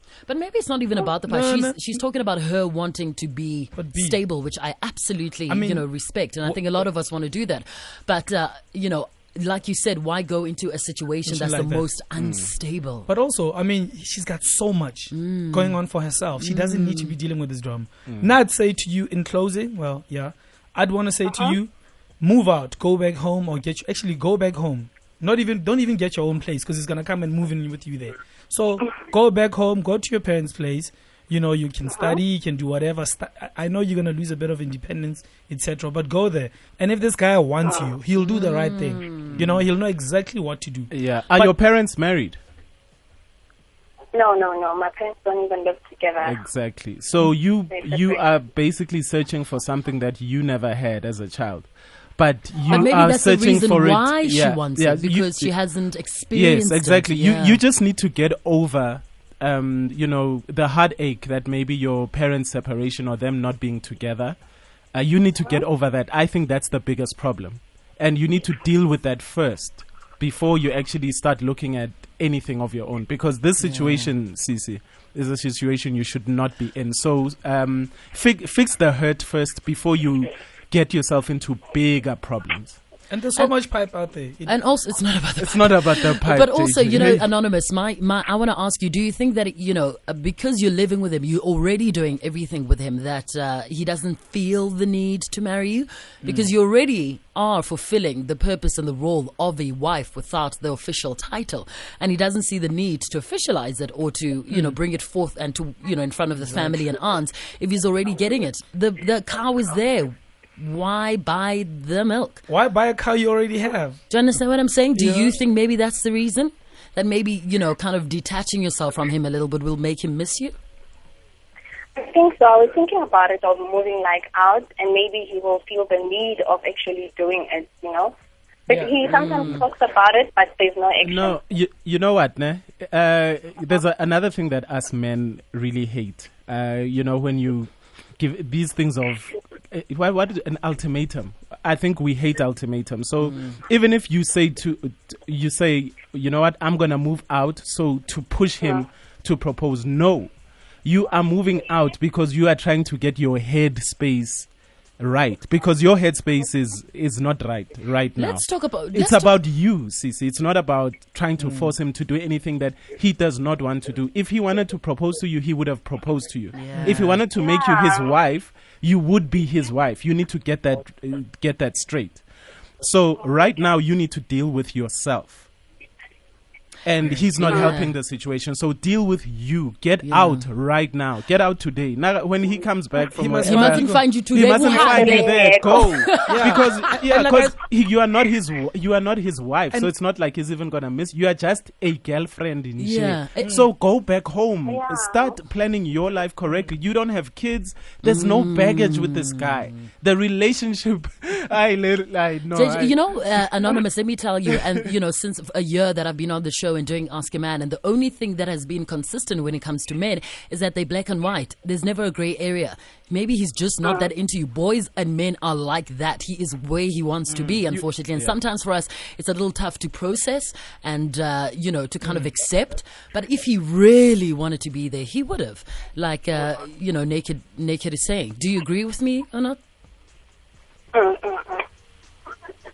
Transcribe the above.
But maybe it's not even about the past. No, she's no. she's talking about her wanting to be, be- stable, which I absolutely I mean, you know respect, and I think a lot of us want to do that. But uh, you know, like you said, why go into a situation Situation that's like the that. most unstable? but also, I mean, she's got so much Mm. going on for herself. She doesn't need to be dealing with this drama. Now, I'd say to you in closing, well, yeah, I'd want to say to you, move out, go back home, or get you actually go back home. Not even don't even get your own place because it's gonna come and move in with you there. So go back home, go to your parents' place. You know, you can study, you can do whatever. St- I- I know you're gonna lose a bit of independence, etc. But go there, and if this guy wants you, he'll do the right thing. You know, he'll know exactly what to do. Yeah. Are But- your parents married? No, no, no. My parents don't even live together. Exactly. So you you are basically searching for something that you never had as a child, but you maybe are that's the searching reason for why it. she yeah, wants yeah, it you- because she hasn't experienced it. Yes, exactly. It. You Yeah. you just need to get over, um, you know, the heartache that maybe your parents' separation or them not being together. Uh, you need to get over that. I think that's the biggest problem, and you need to deal with that first before you actually start looking at anything of your own. Because this situation, Sisi, is a situation you should not be in. So um, fi- fix the hurt first before you get yourself into bigger problems. And there's so And- much pipe out there. It- and also, it's not about the It's not about the pipe. but also, JJ. you know, anonymous. My, my, I want to ask you: Do you think that you know, uh, because you're living with him, you're already doing everything with him, that uh, he doesn't feel the need to marry you, because you already are fulfilling the purpose and the role of a wife without the official title, and he doesn't see the need to officialize it or to, you know, bring it forth and to, you know, in front of the family and aunts if he's already getting it. The the cow is there. Why buy the milk? Why buy a car you already have? Do you understand what I'm saying? Do Yeah. you think maybe that's the reason? That maybe, you know, kind of detaching yourself from him a little bit will make him miss you? I think so. I was thinking about it of moving like out, and maybe he will feel the need of actually doing it. You know, but Yeah. he sometimes talks about it, but there's no action. No, you, you know what, ne? Uh, there's a, another thing that us men really hate. Uh, you know, when you give these things of what, what is an ultimatum? I think we hate ultimatum. So mm. even if you say to you say, you know what, I'm gonna move out, so to push him to propose, no, you are moving out because you are trying to get your head space right because your headspace is is not right right now Let's talk about. it's let's talk- about you, Sisi. It's not about trying to force him to do anything that he does not want to do. If he wanted to propose to you, he would have proposed to you. If he wanted to make you his wife, you would be his wife. You need to get that uh, get that straight. So right now, you need to deal with yourself. And he's not Yeah. helping the situation. So deal with you. Get Yeah. out right now. Get out today. Now, when he comes back from He must, he mustn't find you today. he mustn't find you there. Go Yeah. because yeah, because you are not his you are not his wife, so it's not like he's even gonna miss. You are just a girlfriend in Yeah. shape. So go back home. Yeah. Start planning your life correctly. You don't have kids. There's no baggage with this guy. The relationship. I, lit- I know. Did- I- you know, uh, Anonymous, let me tell you, and you know, since a year that I've been on the show and doing Ask a Man, and the only thing that has been consistent when it comes to men is that they're black and white. There's never a gray area. Maybe he's just not uh, that into you. Boys and men are like that. He is where he wants to mm, be, unfortunately. And sometimes for us, it's a little tough to process and, uh, you know, to kind of mm. accept. But if he really wanted to be there, he would have. Like, uh, you know, Naked, Naked is saying. Do you agree with me or not? Uh, uh,